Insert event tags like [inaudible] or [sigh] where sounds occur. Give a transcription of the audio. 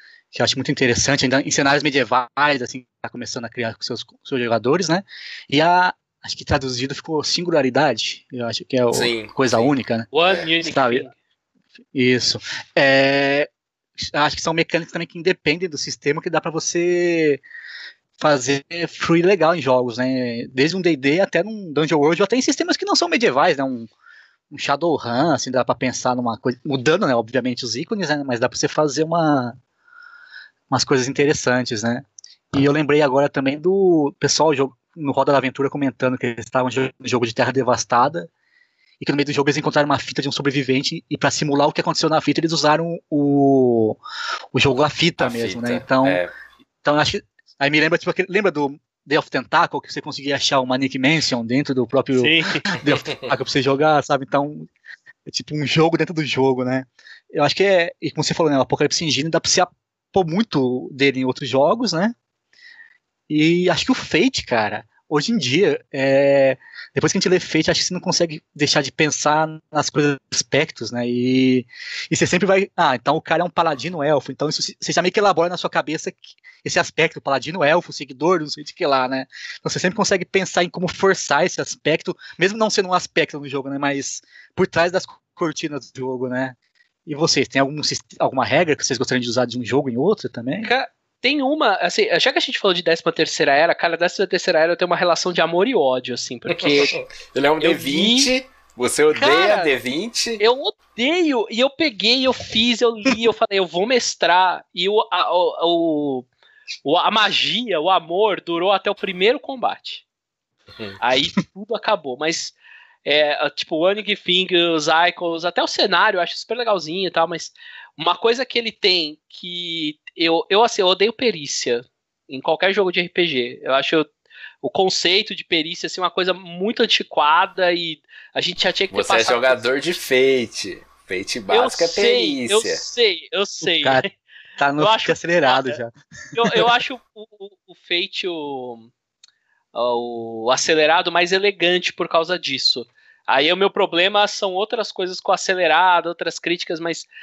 Que eu acho muito interessante, ainda em cenários medievais, assim, tá começando a criar com seus, seus jogadores, né? E a, acho que traduzido ficou singularidade, eu acho que é o, sim, coisa sim. única, né? One unique Sabe? Isso. É, acho que são mecânicas também que independem do sistema, que dá para você fazer free legal em jogos, né? Desde um D&D até num Dungeon World, ou até em sistemas que não são medievais, né? Um, um Shadowrun, assim, dá para pensar numa coisa, mudando, né, obviamente os ícones, né, mas dá para você fazer uma umas coisas interessantes, né? E eu lembrei agora também do pessoal no Roda da Aventura comentando que eles estavam jogando jogo de Terra Devastada e que no meio do jogo eles encontraram uma fita de um sobrevivente e para simular o que aconteceu na fita eles usaram o, o jogo a fita a mesmo, né? fita, né? Então, é. então acho que aí me lembra tipo lembra do Day of Tentacle que você conseguia achar uma Nick Mansion dentro do próprio [laughs] Day of Tentacle pra você jogar, sabe? Então é tipo um jogo dentro do jogo, né? Eu acho que é, e como você falou, né, o Apocalipse Engine dá pra você pôr muito dele em outros jogos, né? E acho que o Fate, cara, hoje em dia, é, depois que a gente lê Fate, acho que você não consegue deixar de pensar nas coisas, aspectos, né? E, e você sempre vai. Ah, então o cara é um paladino elfo. Então isso, você já meio que elabora na sua cabeça esse aspecto, paladino elfo, seguidor, não sei de que lá, né? Então você sempre consegue pensar em como forçar esse aspecto, mesmo não sendo um aspecto no jogo, né? Mas por trás das cortinas do jogo, né? E vocês, tem algum, alguma regra que vocês gostariam de usar de um jogo em outro também? Tem uma, assim, já que a gente falou de 13 terceira era, cara, 13 terceira era tem uma relação de amor e ódio, assim, porque. [laughs] Ele é um D20, vi... você odeia cara, D20? Eu odeio, e eu peguei, eu fiz, eu li, eu falei, eu vou mestrar, e o, a, o, o, a magia, o amor, durou até o primeiro combate. Hum. Aí tudo acabou, mas. É, tipo, o Fing, os Icons, até o cenário eu acho super legalzinho e tal, mas uma coisa que ele tem que eu, eu assim, eu odeio perícia em qualquer jogo de RPG. Eu acho o conceito de perícia assim, uma coisa muito antiquada e a gente já tinha que ter Você é jogador de Fate. Fate básico é perícia. Eu sei, eu sei. O cara tá no eu acho acelerado já. Eu, eu acho o, o, o Fate o, o acelerado mais elegante por causa disso. Aí o meu problema são outras coisas com acelerado, outras críticas, mas